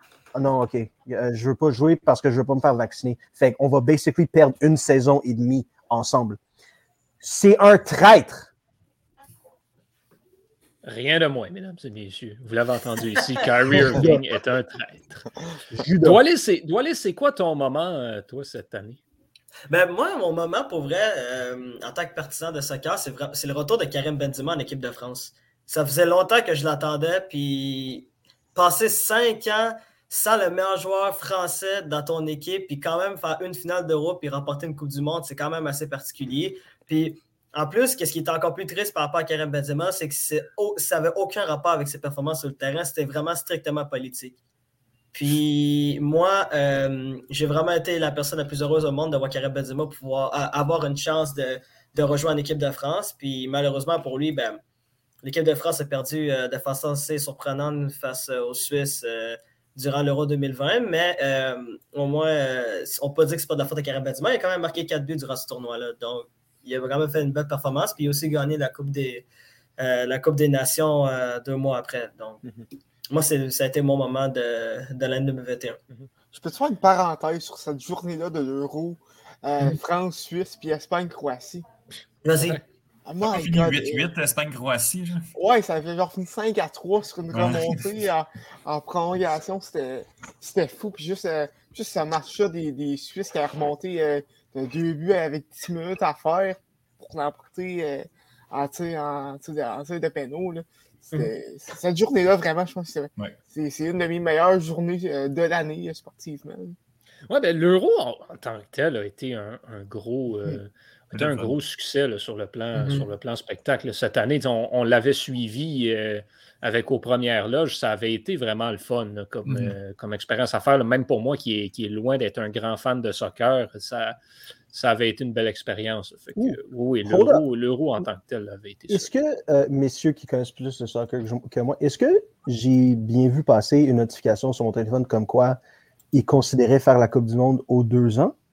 Ah non, OK, euh, je veux pas jouer parce que je veux pas me faire vacciner. Fait qu'on va basically perdre une saison et demie ensemble. C'est un traître. Rien de moins, mesdames et messieurs. Vous l'avez entendu ici, Kyrie Irving est un traître. C'est Doualé, c'est quoi ton moment, euh, toi, cette année? Ben, moi, mon moment, pour vrai, euh, en tant que partisan de soccer, c'est c'est le retour de Karim Benzema en équipe de France. Ça faisait longtemps que je l'attendais, puis passer cinq ans sans le meilleur joueur français dans ton équipe, puis quand même faire une finale d'Europe puis remporter une Coupe du Monde, c'est quand même assez particulier. Puis en plus, qu'est-ce qui est encore plus triste par rapport à Karim Benzema, c'est que ça n'avait aucun rapport avec ses performances sur le terrain, c'était vraiment strictement politique. Puis moi, euh, j'ai vraiment été la personne la plus heureuse au monde de voir Karim Benzema pouvoir avoir une chance de, de rejoindre l'équipe de France. Puis malheureusement pour lui, ben, l'équipe de France a perdu euh, de façon assez surprenante face euh, aux Suisses durant l'Euro 2020. Mais au moins, on peut dire que c'est pas de la faute de Karim Benzema. Il a quand même marqué 4 buts durant ce tournoi-là. Donc, il a même fait une belle performance. Puis il a aussi gagné la Coupe des, la coupe des Nations deux mois après. Donc, moi, ça a été mon moment de, de l'année 2021. Je peux te faire une parenthèse sur cette journée-là de l'Euro, euh, Mhm. France, Suisse, puis Espagne, Croatie. Vas-y. Ça a my fini God, 8-8, Espagne-Croatie. Ouais, ça avait genre fini 5 à 3 sur une Ouais. remontée en, en prolongation. C'était c'était fou. Puis juste, euh, juste ce match-là des, des Suisses qui a remonté euh, de deux buts avec 10 minutes à faire pour l'emporter euh, en tir de pénaux. C'était- Cette journée-là, vraiment, je pense que c'est Ouais. une de mes meilleures journées euh, de l'année euh, sportivement. Ouais, ben, l'euro en, en tant que tel a été un, un gros, euh, a été Le un gros succès là, sur, le plan, Mhm. sur le plan spectacle. Cette année, on, on l'avait suivi euh, avec aux premières loges. Ça avait été vraiment le fun là, comme, Mhm. euh, comme expérience à faire. là. Même pour moi, qui est, qui est loin d'être un grand fan de soccer, ça, ça avait été une belle expérience. Fait que, oui, l'euro, l'euro en tant que tel avait été Est-ce que, euh, messieurs qui connaissent plus le soccer que, que moi, est-ce que j'ai bien vu passer une notification sur mon téléphone comme quoi ils considéraient faire la Coupe du Monde aux deux ans?